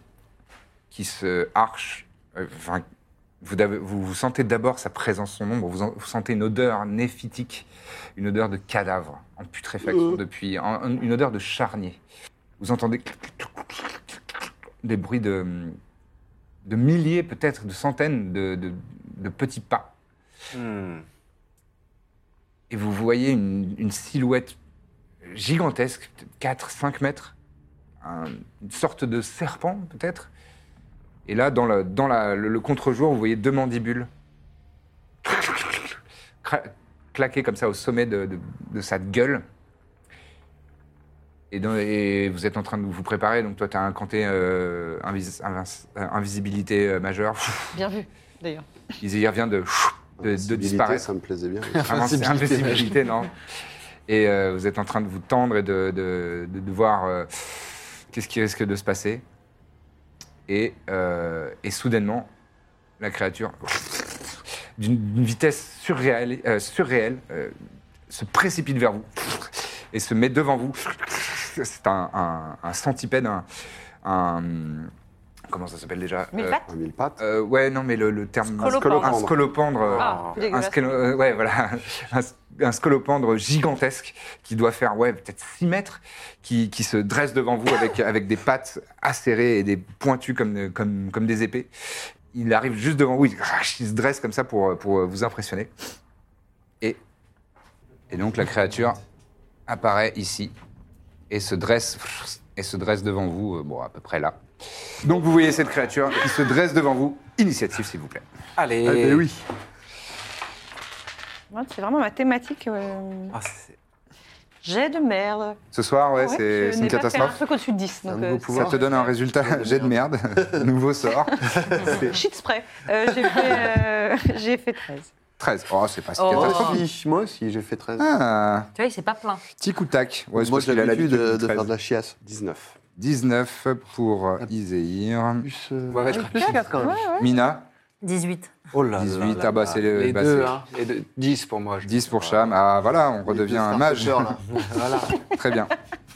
qui se harche. euh, Enfin, vous, avez- vous, vous sentez d'abord sa présence, son ombre. Vous, en- vous sentez une odeur néphitique, une odeur de cadavre en putréfaction Euh. depuis, en- en- une odeur de charnier. Vous entendez des bruits de, de milliers, peut-être de centaines de- de- de petits pas et vous voyez une, une silhouette gigantesque, 4-5 mètres, un- une sorte de serpent peut-être. Et là, dans, la- dans la- le, le contre-jour, vous voyez deux mandibules cra- claquer comme ça au sommet de, de- de sa gueule. Et, dans- et vous êtes en train de vous préparer, donc toi, tu as incanté euh, invis- invinci- euh, invisibilité euh, majeure. Bien vu, d'ailleurs. Isaiah vient de, de, de disparaître. Ça me plaisait bien. Invincibilité, invincibilité, non Et euh, vous êtes en train de vous tendre et de, de- de- de voir euh, qu'est-ce qui risque de se passer. Et, euh, et soudainement, la créature, d'une d'une vitesse surréelle, euh, surréelle, euh, se précipite vers vous et se met devant vous. C'est un, un- un centipède, un, un- comment ça s'appelle déjà Mille Euh, pattes Un mille pattes euh, Ouais, non, mais le, le terme. Un scolopendre. Un scolopendre. euh, Ah, un, dégueulasse. scalo- euh, ouais, voilà, un, un scolopendre gigantesque qui doit faire ouais, peut-être 6 mètres, qui, qui se dresse devant vous avec, avec des pattes acérées et des pointues comme, comme, comme des épées. Il arrive juste devant vous, il, il se dresse comme ça pour, pour vous impressionner. Et, et donc la créature apparaît ici et se dresse et se dresse devant vous, euh, bon à peu près là. Donc vous voyez cette créature qui se dresse devant vous. Initiative s'il vous plaît. Allez. Ah ben oui. Ouais, C'est vraiment ma thématique. euh, Ah, c'est- J'ai de merde. Ce soir, ouais, Ouais, c'est je c'est n'ai une pas fait catastrophe. un truc au-dessus de 10. Donc, euh, Ça te donne un résultat jet de merde, nouveau sort. Shit spray. Euh, j'ai fait, euh, j'ai fait 13. 13. Oh, c'est pas si Oh. catastrophique. Ah, Moi aussi, j'ai fait 13. Ah, Tu vois, il s'est pas plaint. petit coup de tac. Ouais, c'est Moi, parce j'ai euh, qu'il a l'habitude de, l'habitude de faire de 13. la chiasse. 19. 19 pour euh, Iséir. Ouais, ouais, je crois que- Mina, 18. Oh là 18. là Ah bah, là c'est là. le- les bah, deux, c'est- hein. Les deux. 10 pour moi. je- 10 pour Cham. Ah voilà, on redevient deux un mage. start-upers, là. Voilà. Très bien.